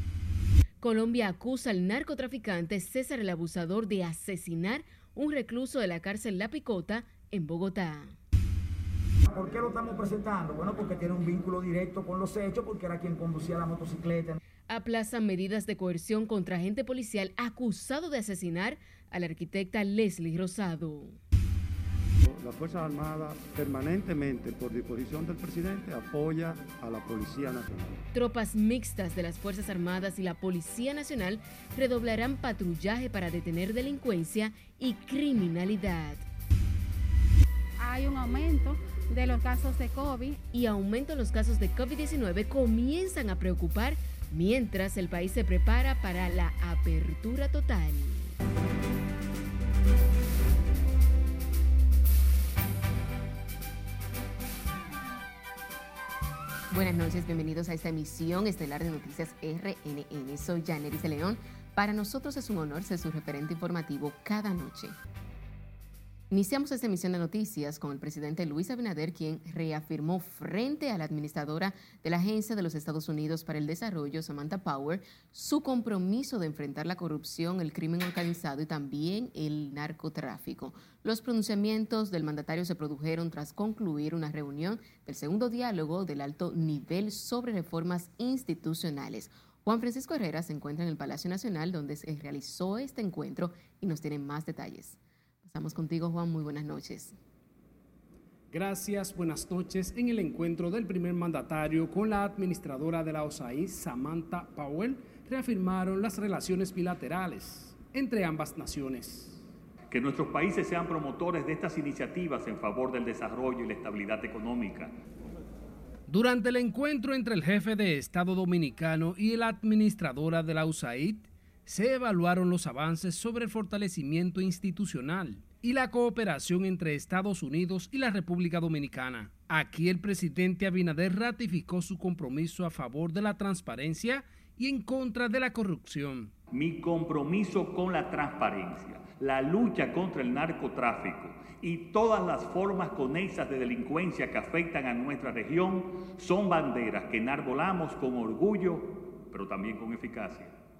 Colombia acusa al narcotraficante César el Abusador de asesinar un recluso de la cárcel La Picota en Bogotá. ¿Por qué lo estamos presentando? Bueno, porque tiene un vínculo directo con los hechos, porque era quien conducía la motocicleta. Aplazan medidas de coerción contra agente policial acusado de asesinar a la arquitecta Leslie Rosado. Las Fuerzas Armadas permanentemente, por disposición del presidente, apoya a la Policía Nacional. Tropas mixtas de las Fuerzas Armadas y la Policía Nacional redoblarán patrullaje para detener delincuencia y criminalidad. Hay un aumento de los casos de COVID. Y aumento en los casos de COVID-19 comienzan a preocupar mientras el país se prepara para la apertura total. Buenas noches, bienvenidos a esta emisión estelar de Noticias RNN. Soy Janeris de León. Para nosotros es un honor ser su referente informativo cada noche. Iniciamos esta emisión de noticias con el presidente Luis Abinader, quien reafirmó frente a la administradora de la Agencia de los Estados Unidos para el Desarrollo, Samantha Power, su compromiso de enfrentar la corrupción, el crimen organizado y también el narcotráfico. Los pronunciamientos del mandatario se produjeron tras concluir una reunión del segundo diálogo del alto nivel sobre reformas institucionales. Juan Francisco Herrera se encuentra en el Palacio Nacional donde se realizó este encuentro y nos tiene más detalles. Estamos contigo, Juan. Muy buenas noches. Gracias, buenas noches. En el encuentro del primer mandatario con la administradora de la OSAI, Samantha Powell, reafirmaron las relaciones bilaterales entre ambas naciones. Que nuestros países sean promotores de estas iniciativas en favor del desarrollo y la estabilidad económica. Durante el encuentro entre el jefe de Estado dominicano y la administradora de la USAID, se evaluaron los avances sobre el fortalecimiento institucional y la cooperación entre Estados Unidos y la República Dominicana. Aquí el presidente Abinader ratificó su compromiso a favor de la transparencia y en contra de la corrupción. Mi compromiso con la transparencia, la lucha contra el narcotráfico y todas las formas conexas de delincuencia que afectan a nuestra región son banderas que enarbolamos con orgullo, pero también con eficacia.